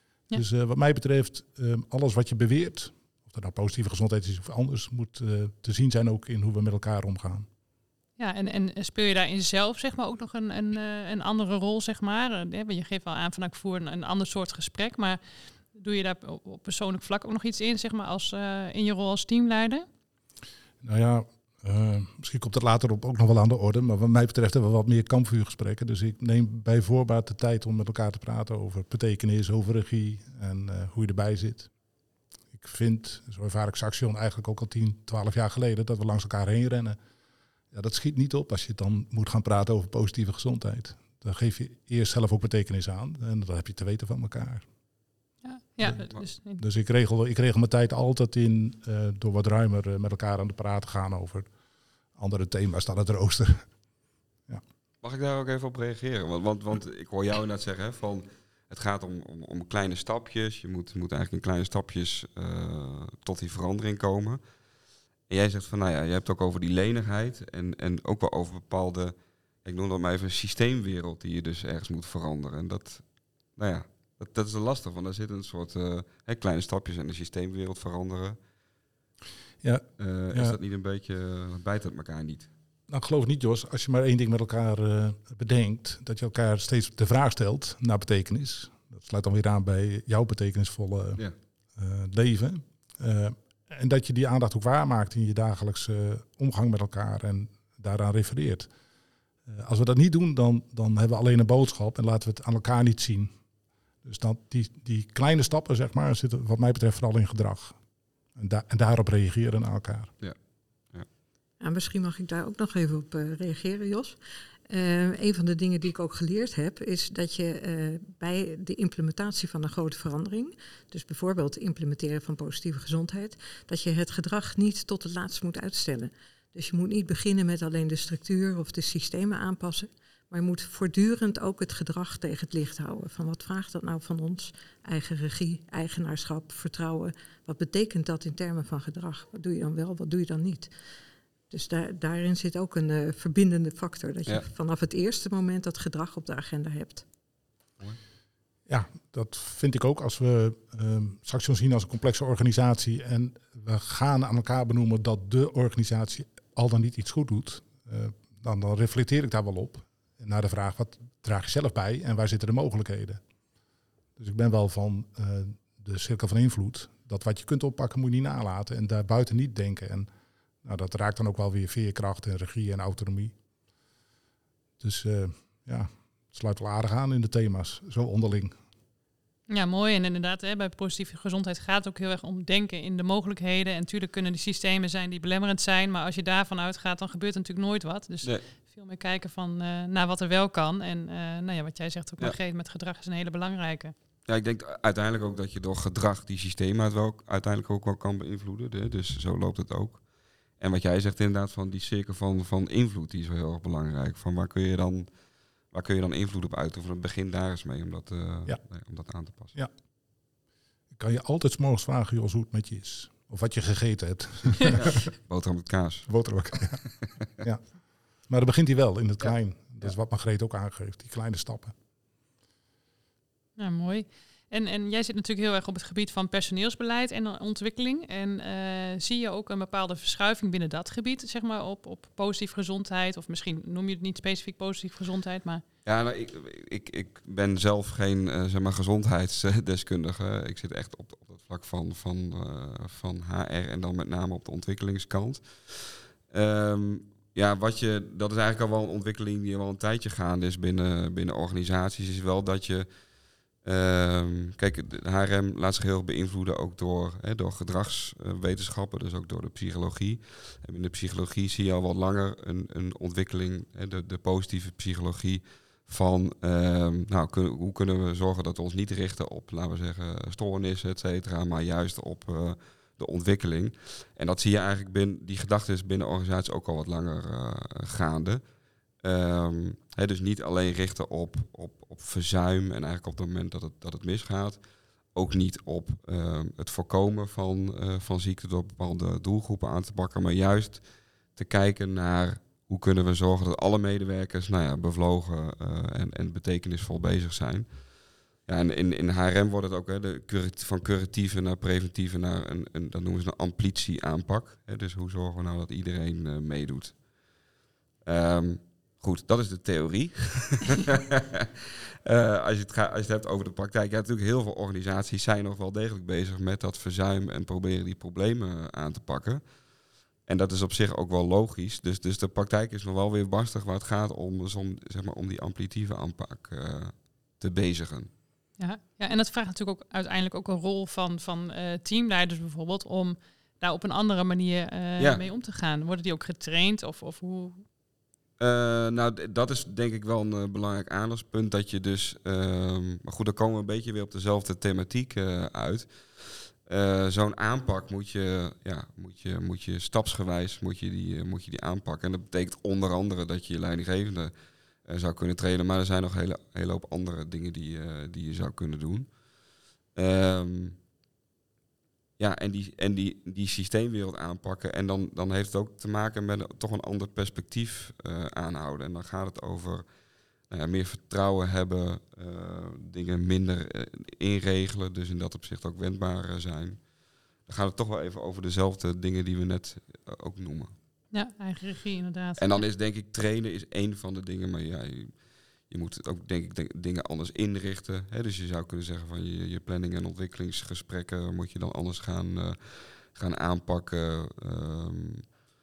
Ja. Dus uh, wat mij betreft, uh, alles wat je beweert, of dat nou positieve gezondheid is of anders, moet te zien zijn ook in hoe we met elkaar omgaan. Ja, en, en speel je daarin zelf zeg maar ook nog een, een, een andere rol, zeg maar? Je geeft wel aan van ik voer een, een ander soort gesprek, maar doe je daar op persoonlijk vlak ook nog iets in, zeg maar, als, in je rol als teamleider? Nou ja, misschien komt het later op ook nog wel aan de orde. Maar wat mij betreft hebben we wat meer kampvuurgesprekken. Dus ik neem bij voorbaat de tijd om met elkaar te praten over betekenis, over regie en hoe je erbij zit ik vind, zo ervaar ik Saxion eigenlijk ook al 10, 12 jaar geleden, dat we langs elkaar heen rennen. Ja, dat schiet niet op als je dan moet gaan praten over positieve gezondheid. Dan geef je eerst zelf ook betekenis aan en dan heb je te weten van elkaar. Ja, dus, dus ik, regel, ik regel mijn tijd altijd in uh, door wat ruimer uh, met elkaar aan de praat te gaan over andere thema's dan het rooster. ja. Mag ik daar ook even op reageren? Want, want, want ik hoor jou net zeggen van het gaat om, om, om, kleine stapjes. Je moet, moet eigenlijk in kleine stapjes uh, tot die verandering komen. En jij zegt van, nou ja, je hebt ook over die lenigheid en, en ook wel over bepaalde, ik noem dat maar even een systeemwereld die je dus ergens moet veranderen. En dat, nou ja, dat, dat is lastig, want daar zit een soort uh, kleine stapjes in de systeemwereld veranderen. Ja, uh, Is dat niet een beetje, bijt het elkaar niet? Nou, geloof niet, Jos, als je maar één ding met elkaar uh, bedenkt, dat je elkaar steeds de vraag stelt naar betekenis. Dat sluit dan weer aan bij jouw betekenisvolle ja. uh, leven. Uh, en dat je die aandacht ook waarmaakt in je dagelijkse omgang met elkaar en daaraan refereert. als we dat niet doen, dan, dan hebben we alleen een boodschap en laten we het aan elkaar niet zien. Dus dat, die, die kleine stappen, zeg maar, zitten wat mij betreft vooral in gedrag. En, da en daarop reageren naar elkaar. Ja. Nou, misschien mag ik daar ook nog even op uh, reageren, Jos. Uh, een van de dingen die ik ook geleerd heb, is dat je uh, bij de implementatie van een grote verandering, dus bijvoorbeeld het implementeren van positieve gezondheid, dat je het gedrag niet tot het laatst moet uitstellen. Dus je moet niet beginnen met alleen de structuur of de systemen aanpassen, maar je moet voortdurend ook het gedrag tegen het licht houden. Van wat vraagt dat nou van ons? Eigen regie, eigenaarschap, vertrouwen. Wat betekent dat in termen van gedrag? Wat doe je dan wel, wat doe je dan niet? Dus daar, daarin zit ook een uh, verbindende factor. Dat je vanaf het eerste moment dat gedrag op de agenda hebt. Ja, dat vind ik ook. Als we uh, straks zien als een complexe organisatie en we gaan aan elkaar benoemen dat de organisatie al dan niet iets goed doet, uh, dan, dan reflecteer ik daar wel op. Naar de vraag, wat draag je zelf bij en waar zitten de mogelijkheden? Dus ik ben wel van uh, de cirkel van invloed. Dat wat je kunt oppakken moet je niet nalaten en daarbuiten niet denken. En nou, dat raakt dan ook wel weer veerkracht en regie en autonomie. Dus uh, ja, het sluit wel aardig aan in de thema's, zo onderling. Ja, mooi. En inderdaad, hè, bij positieve gezondheid gaat het ook heel erg om denken in de mogelijkheden. En natuurlijk kunnen die systemen zijn die belemmerend zijn, maar als je daarvan uitgaat, dan gebeurt er natuurlijk nooit wat. Dus veel meer kijken van, uh, naar wat er wel kan. En uh, nou ja, wat jij zegt ook ja. met gedrag is een hele belangrijke. Ja, ik denk uiteindelijk ook dat je door gedrag die systemen wel, uiteindelijk ook wel kan beïnvloeden. Dus zo loopt het ook. En wat jij zegt inderdaad van die cirkel van, van invloed, die is wel heel erg belangrijk. Van waar kun je dan, waar kun je dan invloed op uitoefenen? Begin daar eens mee om dat, uh, ja. om dat aan te passen. Ja. Ik kan je altijd morgens vragen, Jos, hoe het met je is. Of wat je gegeten hebt. Ja. Boterham met kaas. Boterham met kaas. ja. Maar dat begint hij wel in het klein. Dat is wat Margreet ook aangeeft, die kleine stappen. Ja, mooi. En, en jij zit natuurlijk heel erg op het gebied van personeelsbeleid en ontwikkeling. En uh, zie je ook een bepaalde verschuiving binnen dat gebied, zeg maar, op, op positieve gezondheid? Of misschien noem je het niet specifiek positieve gezondheid, maar... Ja, nou, ik, ik, ik ben zelf geen uh, zeg maar, gezondheidsdeskundige. Ik zit echt op, op het vlak van, van, uh, van HR en dan met name op de ontwikkelingskant. Um, ja, wat je, dat is eigenlijk al wel een ontwikkeling die al een tijdje gaande is binnen, binnen organisaties, is wel dat je Um, kijk, de HRM laat zich heel beïnvloeden ook door, door gedragswetenschappen, dus ook door de psychologie. En in de psychologie zie je al wat langer een, een ontwikkeling, de, de positieve psychologie van um, nou, hoe kunnen we zorgen dat we ons niet richten op, laten we zeggen, stoornissen, et cetera, maar juist op uh, de ontwikkeling. En dat zie je eigenlijk binnen, die gedachte is binnen organisaties ook al wat langer uh, gaande. Um, dus niet alleen richten op, op, op verzuim en eigenlijk op het moment dat het, dat het misgaat. Ook niet op uh, het voorkomen van, uh, van ziekte door bepaalde doelgroepen aan te pakken, maar juist te kijken naar hoe kunnen we zorgen dat alle medewerkers nou ja, bevlogen uh, en, en betekenisvol bezig zijn. Ja, en in, in HRM wordt het ook hè, de van curatieve naar preventieve naar een, een dat noemen ze een amplitie aanpak. Hè, dus hoe zorgen we nou dat iedereen meedoet? Um, Goed, dat is de theorie. Eh, als, je het als je het hebt over de praktijk, ja, natuurlijk heel veel organisaties zijn nog wel degelijk bezig met dat verzuim en proberen die problemen aan te pakken. En dat is op zich ook wel logisch. Dus, dus de praktijk is nog wel weer barstig waar het gaat om, zeg maar, om die amplitieve aanpak te bezigen. Ja, ja, en dat vraagt natuurlijk ook uiteindelijk ook een rol van, van uh, teamleiders bijvoorbeeld om daar op een andere manier uh, mee om te gaan. Worden die ook getraind of, of hoe, uh, nou, dat is denk ik wel een belangrijk aandachtspunt. Dat je dus. Uh, maar goed, dan komen we een beetje weer op dezelfde thematiek uit. Zo'n aanpak moet je, ja, moet je, moet je stapsgewijs moet je die, moet je die aanpakken. En dat betekent onder andere dat je je leidinggevende zou kunnen trainen. Maar er zijn nog een hele, hele hoop andere dingen die, die je zou kunnen doen. Um, ja, en die, en die, die systeemwereld aanpakken. En dan, dan heeft het ook te maken met toch een ander perspectief uh, aanhouden. En dan gaat het over nou meer vertrouwen hebben, dingen minder inregelen, dus in dat opzicht ook wendbaar zijn. Dan gaat het toch wel even over dezelfde dingen die we net ook noemen. Ja, eigen regie inderdaad. En dan is denk ik trainen is één van de dingen, maar ja, je moet het ook denk ik dingen anders inrichten. Hè? Dus je zou kunnen zeggen van je, je planning- en ontwikkelingsgesprekken moet je dan anders gaan, uh, gaan aanpakken. Um,